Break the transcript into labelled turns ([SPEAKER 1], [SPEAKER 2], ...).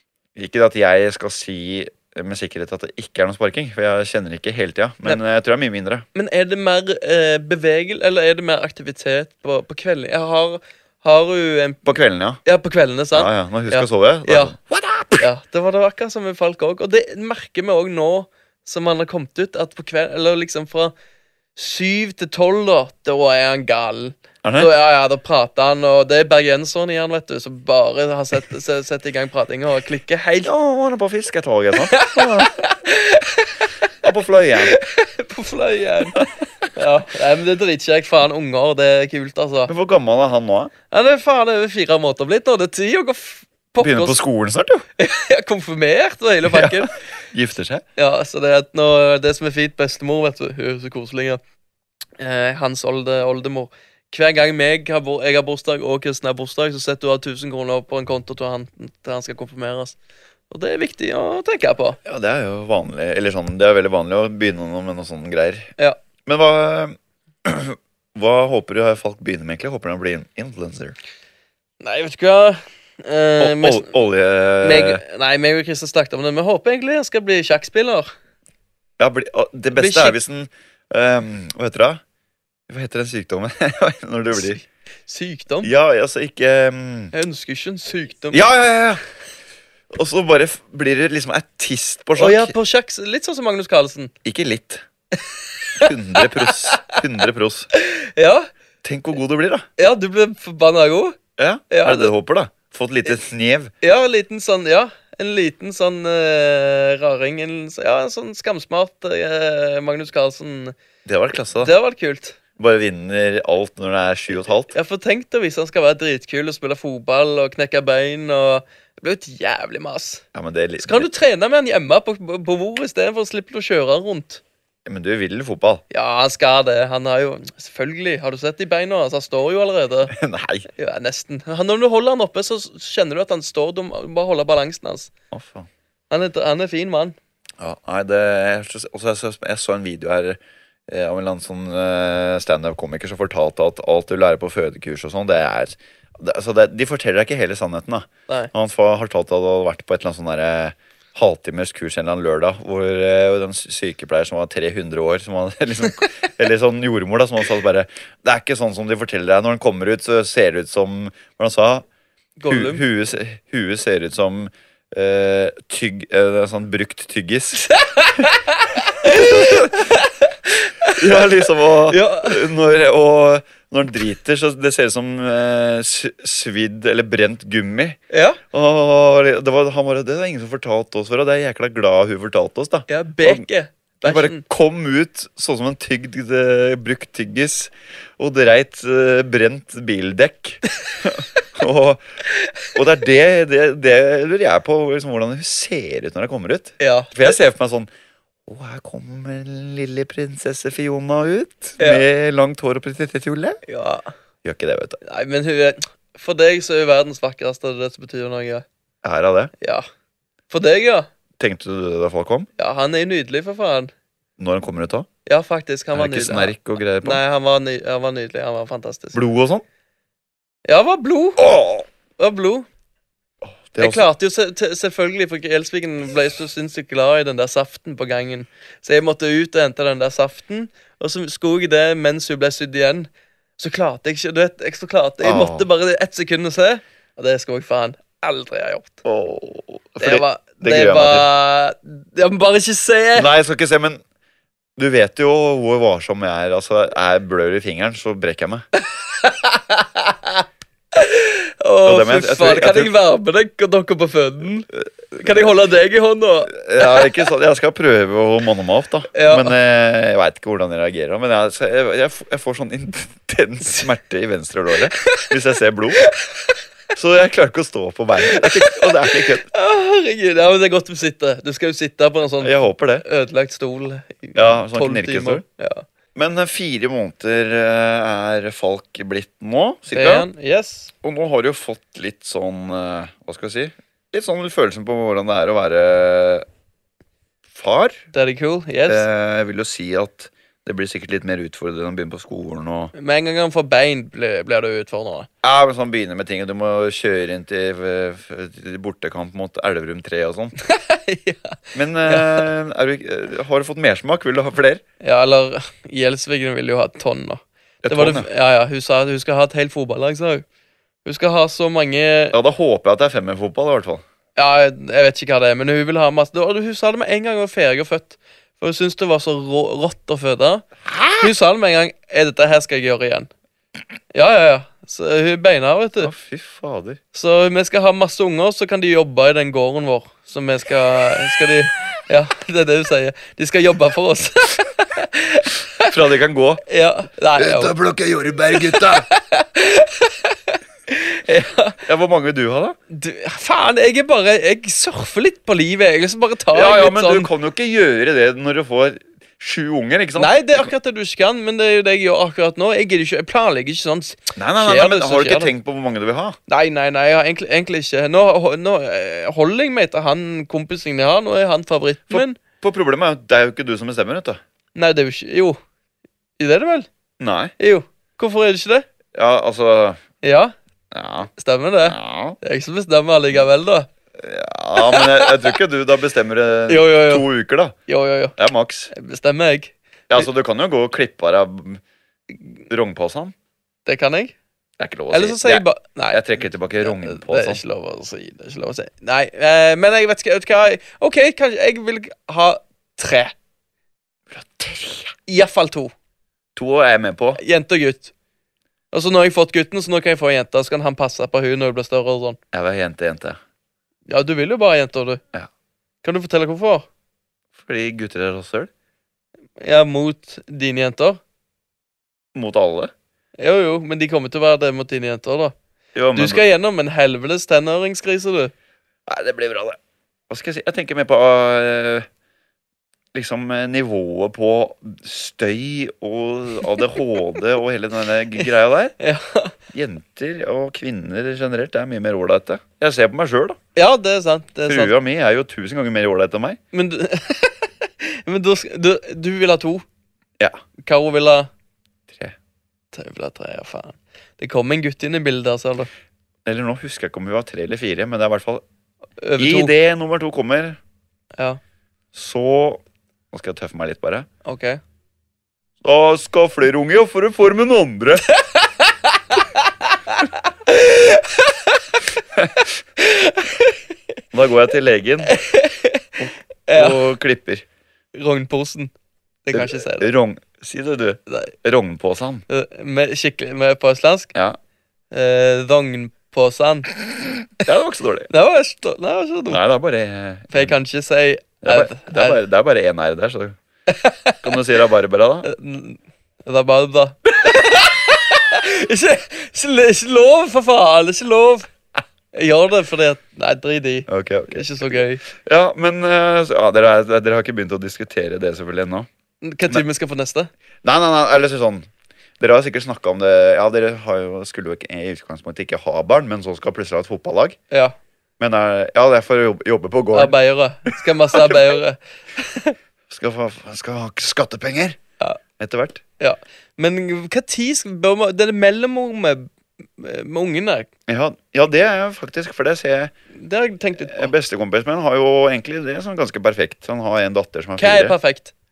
[SPEAKER 1] ikke at jeg skal si med sikkerhet at det ikke er noe sparking, for jeg kjenner det ikke hele tida. Men eh, jeg tror det er mye mindre.
[SPEAKER 2] Men er det mer eh, bevegel, eller er det mer aktivitet på, på kvelden? Jeg har, har jo en
[SPEAKER 1] På kvelden, ja.
[SPEAKER 2] Ja, på kveldene,
[SPEAKER 1] ja,
[SPEAKER 2] sant?
[SPEAKER 1] ja. Når hun
[SPEAKER 2] Ja.
[SPEAKER 1] skal sove. da er det
[SPEAKER 2] Ja.
[SPEAKER 1] sånn, What up?
[SPEAKER 2] Ja, det var det akkurat som med Falk òg. Og det merker vi òg nå som han har kommet ut, at på kvelden Eller liksom fra syv til tolv, da, da er han gal.
[SPEAKER 1] Er
[SPEAKER 2] Da,
[SPEAKER 1] det?
[SPEAKER 2] ja, ja, da prater han, og det er bergenseren i han, vet du, som bare har sett, se- sett i gang pratinga og klikker helt
[SPEAKER 1] Ja, han er på fisketoget, sant. Ja. Og på fløyen.
[SPEAKER 2] på fløyen. Ja, nei, men det driter jeg faen unger. Det er kult, altså.
[SPEAKER 1] Men hvor gammel er han nå? da?
[SPEAKER 2] Ja, det er faen over fire måneder blitt nå. Det er tid å gå f-
[SPEAKER 1] Begynner på
[SPEAKER 2] pokkers
[SPEAKER 1] skolen snart, jo.
[SPEAKER 2] ja, konfirmert og hele pakken.
[SPEAKER 1] Gifter seg.
[SPEAKER 2] Ja, så det, er at nå, det som er fint, bestemor, vet du, hun er så koselig. Ja. Eh, hans olde, oldemor. Hver gang meg har, bur- jeg har bursdag og Kristin har bursdag, så setter hun av 1000 kroner på en konto til han, til han skal konfirmeres. Og det er viktig å tenke på.
[SPEAKER 1] Ja, det er jo vanlig. Eller sånn, det er veldig vanlig å begynne noe med noe sånn greier.
[SPEAKER 2] Ja.
[SPEAKER 1] Men hva Hva håper du Falk begynner med, egentlig? Håper han blir en influencer?
[SPEAKER 2] Nei, vet du hva eh,
[SPEAKER 1] Ol-
[SPEAKER 2] mes-
[SPEAKER 1] ol- Olje...
[SPEAKER 2] meg, Nei, meg og Kristin snakket om det. Vi håper egentlig han skal bli sjakkspiller.
[SPEAKER 1] Ja, bli, å, det
[SPEAKER 2] Bli
[SPEAKER 1] beste er
[SPEAKER 2] kjekk.
[SPEAKER 1] hvis den ehm, Hva heter det? Hva heter den sykdommen når du blir
[SPEAKER 2] Sykdom?
[SPEAKER 1] Ja, altså ikke mm,
[SPEAKER 2] Jeg ønsker ikke en sykdom.
[SPEAKER 1] Ja, ja, ja! ja. Og så bare f- blir du liksom ertist på
[SPEAKER 2] Å ja,
[SPEAKER 1] sjakk.
[SPEAKER 2] på sjakk. Litt sånn som Magnus Carlsen.
[SPEAKER 1] Ikke litt. 100 pros. 100 pros.
[SPEAKER 2] Ja,
[SPEAKER 1] Tenk hvor god du blir, da.
[SPEAKER 2] ja du ble forbanna god.
[SPEAKER 1] Ja,
[SPEAKER 2] Ja,
[SPEAKER 1] Er det det du håper, da? Få et lite snev.
[SPEAKER 2] Ja, en liten sånn Ja, en liten sånn eh, raring. En, s- ja, en sånn skamsmart eh, Magnus Carlsen.
[SPEAKER 1] Det hadde vært klasse, da.
[SPEAKER 2] Det har vært kult.
[SPEAKER 1] Bare vinner alt når det er sju og et halvt.
[SPEAKER 2] Ja, for tenk deg hvis han skal være dritkul og spille fotball og knekke bein og Det blir jo et jævlig mas.
[SPEAKER 1] Ja, men, det er litt,
[SPEAKER 2] Så kan du trene med han hjemme på, på på bord istedenfor å slippe å kjøre han rundt.
[SPEAKER 1] men du vil fotball?
[SPEAKER 2] Ja, han skal det. Han har jo Selvfølgelig. Har du sett de beina hans? Han står jo allerede.
[SPEAKER 1] Nei.
[SPEAKER 2] Ja, nesten. Han, når du holder han oppe, så s- kjenner du at han står. Du må bare holde balansen hans.
[SPEAKER 1] Å, faen.
[SPEAKER 2] Han er, han er fin mann.
[SPEAKER 1] Ja, nei, det jeg så- også, jeg, så, jeg så en video her eh, av en eller annen sånn eh, standup-komiker som fortalte at alt du lærer på fødekurs og sånn, det er det, altså det, De forteller deg ikke hele sannheten, da.
[SPEAKER 2] Nei.
[SPEAKER 1] Han fa- har talt at han hadde vært på et eller annet sånn derre halvtimers kurs en eller annen lørdag, hvor eh, den sy- sykepleier som var 300 år, som hadde liksom, eller sånn jordmor, da, som hadde sagt bare Det er ikke sånn som de forteller deg. Når han kommer ut, så ser det ut som Hvordan sa han? Hu,
[SPEAKER 2] Gollum.
[SPEAKER 1] huet, se- huet ser ut som eh, tygg, eh, sånn brukt tyggis. ja, liksom og,
[SPEAKER 2] Ja.
[SPEAKER 1] når, og når han driter, så det ser ut som eh, s- svidd eller brent gummi.
[SPEAKER 2] Ja.
[SPEAKER 1] Og det var, han bare, det var ingen som fortalte oss for, og det er jeg jækla glad hun fortalte oss. da
[SPEAKER 2] ja Beke.
[SPEAKER 1] Hun bare
[SPEAKER 2] Bæsjen.
[SPEAKER 1] kom ut sånn som en tygd, eh, brukt tyggis og dreit eh, brent bildekk. og, og det er det, det, det lurer jeg på, liksom, hvordan hun ser ut når hun kommer ut.
[SPEAKER 2] Ja.
[SPEAKER 1] For jeg ser for meg sånn Å, her kommer lille prinsesse Fiona ut
[SPEAKER 2] Ja.
[SPEAKER 1] med langt hår og prinsessekjole.
[SPEAKER 2] ja.
[SPEAKER 1] Gjør ikke det, vet du.
[SPEAKER 2] Nei, men hun er For deg så er hun verdens vakreste. Det er det som betyr noe.
[SPEAKER 1] Her er det.
[SPEAKER 2] Ja. For deg, ja.
[SPEAKER 1] Tenkte du det da folk kom?
[SPEAKER 2] Ja, han er jo nydelig, for faen.
[SPEAKER 1] Når han kommer ut da?
[SPEAKER 2] Ja, faktisk.
[SPEAKER 1] Er
[SPEAKER 2] Han var
[SPEAKER 1] det ikke
[SPEAKER 2] nydelig.
[SPEAKER 1] snerk og greier på?
[SPEAKER 2] Nei, han var, ny, han var nydelig. Han var fantastisk.
[SPEAKER 1] Blod og sånn?
[SPEAKER 2] Ja, det var blod.
[SPEAKER 1] Åh!
[SPEAKER 2] Det var blod.
[SPEAKER 1] Det er
[SPEAKER 2] jeg klarte jo se- te- selvfølgelig, for Elsviken ble så sinnssykt glad i den der saften på gangen. Så jeg måtte ut og hente den der saften, og så skulle jeg det mens hun ble sydd igjen. Så klarte jeg ikke du vet, Jeg, så klarte, jeg
[SPEAKER 1] Ah.
[SPEAKER 2] måtte bare ett sekund å se, og det skulle jeg faen aldri ha gjort.
[SPEAKER 1] Åh,
[SPEAKER 2] Det
[SPEAKER 1] fordi-
[SPEAKER 2] var
[SPEAKER 1] det
[SPEAKER 2] Det,
[SPEAKER 1] gruer jeg meg
[SPEAKER 2] var Ja, men bare ikke se!
[SPEAKER 1] Nei, jeg skal ikke se, men du vet jo hvor varsom jeg er. Altså, Er jeg blør i fingeren, så brekker jeg meg.
[SPEAKER 2] Å,
[SPEAKER 1] Ja, det
[SPEAKER 2] fy
[SPEAKER 1] mener jeg- jeg tror-
[SPEAKER 2] faen.
[SPEAKER 1] jeg
[SPEAKER 2] Kan
[SPEAKER 1] tror-
[SPEAKER 2] jeg være med deg og dere på føden? Kan jeg holde deg i hånda?
[SPEAKER 1] Jeg, er ikke sånn, jeg skal prøve å manne meg opp, da.
[SPEAKER 2] Ja.
[SPEAKER 1] Men eh, jeg veit ikke hvordan jeg reagerer. Men jeg, så jeg, jeg, f- jeg får sånn intens smerte i venstre låret hvis jeg ser blod. Så jeg klarer ikke å stå på beinet. Det er ikke, og det er ikke kødd.
[SPEAKER 2] Å, Herregud. Ja, men det er godt du sitter. Du skal jo sitte på en sånn
[SPEAKER 1] Jeg håper det.
[SPEAKER 2] ødelagt stol i
[SPEAKER 1] Ja, sånn
[SPEAKER 2] 12
[SPEAKER 1] knirkestol.
[SPEAKER 2] timer. Ja.
[SPEAKER 1] Men eh, fire måneder eh, er Falk blitt nå,
[SPEAKER 2] Det
[SPEAKER 1] cirka.
[SPEAKER 2] er han. Yes.
[SPEAKER 1] Og nå har du jo fått litt sånn eh, Hva skal jeg si? Litt sånn følelsen på hvordan det er å være far.
[SPEAKER 2] Det er det cool. Yes.
[SPEAKER 1] Eh, Jeg vil jo si at det blir sikkert litt mer utfordrende å begynne på skolen. og
[SPEAKER 2] Med en gang han får bein, blir, blir det utfordrende.
[SPEAKER 1] ja, men sånn begynner med ting, og Du må kjøre inn til, eh, f- til bortekamp mot Elverum 3 og sånn.
[SPEAKER 2] ja.
[SPEAKER 1] Men eh, er du, ikke- eh, har du fått mersmak? Vil du ha flere?
[SPEAKER 2] ja, eller Gjelsvigen ville jo ha tonner.
[SPEAKER 1] Et
[SPEAKER 2] Det var det,
[SPEAKER 1] tonn, ja.
[SPEAKER 2] ja, ja, hun sa at hun skal ha et helt fotballag, sa hun. Hun skal ha så mange
[SPEAKER 1] ja, Da håper jeg at det er femmerfotball. i hvert fall.
[SPEAKER 2] Ja, jeg vet ikke hva det er, men hun vil ha masse det var- Hun sa det med en gang hun var ferdig og født. For hun syntes det var så rå, rått å føde. Hun sa det med en gang. Er dette her skal jeg gjøre igjen? Ja, ja, ja. Så hun er beina, vet du.
[SPEAKER 1] Å, fy fader.
[SPEAKER 2] Så vi skal ha masse unger, så kan de jobbe i den gården vår. Så vi skal, skal de Ja, det er det hun sier. De skal jobbe for oss.
[SPEAKER 1] Fra de kan gå.
[SPEAKER 2] ja, nei, ja.
[SPEAKER 1] plukker jordbær, gutta! ja, Hvor mange vil du ha, da?
[SPEAKER 2] Du, faen, jeg er bare Jeg surfer litt på livet. Jeg liksom bare tar
[SPEAKER 1] Ja, ja,
[SPEAKER 2] litt
[SPEAKER 1] men
[SPEAKER 2] sånn
[SPEAKER 1] du kan jo ikke gjøre det når du får sju unger, ikke sant?
[SPEAKER 2] Nei, det er akkurat det du ikke kan, men det er jo det jeg gjør akkurat nå. Jeg, gidder ikke, jeg planlegger ikke sånn.
[SPEAKER 1] nei, nei, nei,
[SPEAKER 2] Skjer
[SPEAKER 1] men
[SPEAKER 2] det,
[SPEAKER 1] Har du
[SPEAKER 2] så skjer
[SPEAKER 1] ikke
[SPEAKER 2] det.
[SPEAKER 1] tenkt på hvor mange du vil ha?
[SPEAKER 2] Nei, nei, nei, jeg har egentlig, egentlig ikke. Nå, nå eh, holder jeg meg til han kompisen jeg har. Nå er han favoritten
[SPEAKER 1] For-
[SPEAKER 2] min.
[SPEAKER 1] For problemet er jo at det er jo ikke du som bestemmer. vet du
[SPEAKER 2] Nei, det er jo ikke Jo. Det er det vel?
[SPEAKER 1] Nei,
[SPEAKER 2] Jo. Hvorfor er det ikke det?
[SPEAKER 1] ja, altså
[SPEAKER 2] Ja,
[SPEAKER 1] Ja,
[SPEAKER 2] stemmer det.
[SPEAKER 1] ja,
[SPEAKER 2] Det er jeg som bestemmer likevel, da.
[SPEAKER 1] ja men jeg, jeg tror ikke du da bestemmer det
[SPEAKER 2] Jo, jo, jo.
[SPEAKER 1] to uker, da.
[SPEAKER 2] Jo, jo, jo.
[SPEAKER 1] Det er maks.
[SPEAKER 2] Det bestemmer jeg.
[SPEAKER 1] Ja, altså, du kan jo gå og klippe av deg Rognpåsan?
[SPEAKER 2] Det kan jeg.
[SPEAKER 1] Det er ikke lov å
[SPEAKER 2] Eller
[SPEAKER 1] si.
[SPEAKER 2] så sier jeg
[SPEAKER 1] jeg,
[SPEAKER 2] bare Nei.
[SPEAKER 1] jeg trekker tilbake
[SPEAKER 2] Det er
[SPEAKER 1] rognpåsan.
[SPEAKER 2] ikke lov å si. Det er ikke lov å si. Nei, eh, men jeg vet ikke vet du hva jeg- OK, kanskje jeg vil ha tre. Iallfall to.
[SPEAKER 1] To er jeg med på.
[SPEAKER 2] Jente og gutt. Og så nå har jeg fått gutten, så nå kan jeg få ei jente. Så kan han passe på hun når hun blir større. og sånn
[SPEAKER 1] Jeg var jente, jente.
[SPEAKER 2] Ja, du vil jo bare ha jenter, du.
[SPEAKER 1] Ja.
[SPEAKER 2] Kan du fortelle hvorfor?
[SPEAKER 1] Fordi gutter er rasshøl.
[SPEAKER 2] Ja, mot dine jenter?
[SPEAKER 1] Mot alle.
[SPEAKER 2] Jo, jo, men de kommer til å være det mot dine jenter, da.
[SPEAKER 1] Jo,
[SPEAKER 2] Du
[SPEAKER 1] men-
[SPEAKER 2] skal gjennom en helvetes tenåringskrise, du.
[SPEAKER 1] Nei, det blir bra, det. Hva skal jeg si? Jeg tenker mer på eh, liksom eh, nivået på støy og ADHD og hele denne g- greia der.
[SPEAKER 2] Ja.
[SPEAKER 1] Jenter og kvinner generelt er mye mer ålreite. Jeg ser på meg sjøl, da.
[SPEAKER 2] Ja, det er sant. Det er sant.
[SPEAKER 1] Frua mi er jo tusen ganger mer ålreit enn meg.
[SPEAKER 2] Men, du, men du, sk- du, du vil ha to?
[SPEAKER 1] Ja.
[SPEAKER 2] Karo vil ha
[SPEAKER 1] Tre.
[SPEAKER 2] Tre vil ha tre, ja, faen. Det kom en gutt inn i bildet, altså. Eller?
[SPEAKER 1] Eller nå husker jeg ikke om vi var tre eller fire, men det er i hvert fall
[SPEAKER 2] Over
[SPEAKER 1] I
[SPEAKER 2] to.
[SPEAKER 1] det nummer to kommer,
[SPEAKER 2] Ja,
[SPEAKER 1] så Nå skal jeg tøffe meg litt, bare.
[SPEAKER 2] ok.
[SPEAKER 1] Da skal flere unge ja, for å forme noen andre. da går jeg til legen
[SPEAKER 2] Ja.
[SPEAKER 1] og klipper.
[SPEAKER 2] Rognposen. Det kan jeg ikke si det.
[SPEAKER 1] Rogn... Si det, du.
[SPEAKER 2] Nei.
[SPEAKER 1] Rognpåsan.
[SPEAKER 2] Eh, Med, skikkelig med på østlandsk.
[SPEAKER 1] Ja.
[SPEAKER 2] Eh, Rognposen.
[SPEAKER 1] ja, det var ikke så dårlig.
[SPEAKER 2] Det var ikke det var ikke dumt.
[SPEAKER 1] Nei, det er bare
[SPEAKER 2] For jeg kan ikke si
[SPEAKER 1] Det er bare- det er bare- det er bare én R der, så Kan du si rabarbra, da?
[SPEAKER 2] Det er bare da. ikke, ikke, ikke lov, for faen! Ikke lov! Jeg gjør det fordi at Nei, drit i.
[SPEAKER 1] Ok, ok.
[SPEAKER 2] Det er ikke så gøy.
[SPEAKER 1] Ja, men eh, så- ja, dere, er, dere har ikke begynt å diskutere det selvfølgelig ennå?
[SPEAKER 2] Hva tid vi skal få neste?
[SPEAKER 1] Nei, nei, nei, eller så sånn Dere har sikkert snakka om det Ja, dere har jo, skulle jo ikke, i utgangspunktet ikke ha barn, men så skal plutselig ha et fotballag.
[SPEAKER 2] Ja.
[SPEAKER 1] Men eh, ja, det er for å jobbe, jobbe på gården.
[SPEAKER 2] Arbeidere. Skal masse arbeidere.
[SPEAKER 1] Skal, få- skal ha skattepenger.
[SPEAKER 2] Ja.
[SPEAKER 1] Etter hvert.
[SPEAKER 2] Men hva tid skal bør man- Det er det mellomrommet med ungene.
[SPEAKER 1] Ja, ja, det er jo faktisk For det ser jeg
[SPEAKER 2] Det har jeg tenkt litt
[SPEAKER 1] eh,
[SPEAKER 2] på.
[SPEAKER 1] Bestekompisen min har jo egentlig det sånn ganske perfekt. Han har en datter som er
[SPEAKER 2] Hva er
[SPEAKER 1] fire.
[SPEAKER 2] perfekt?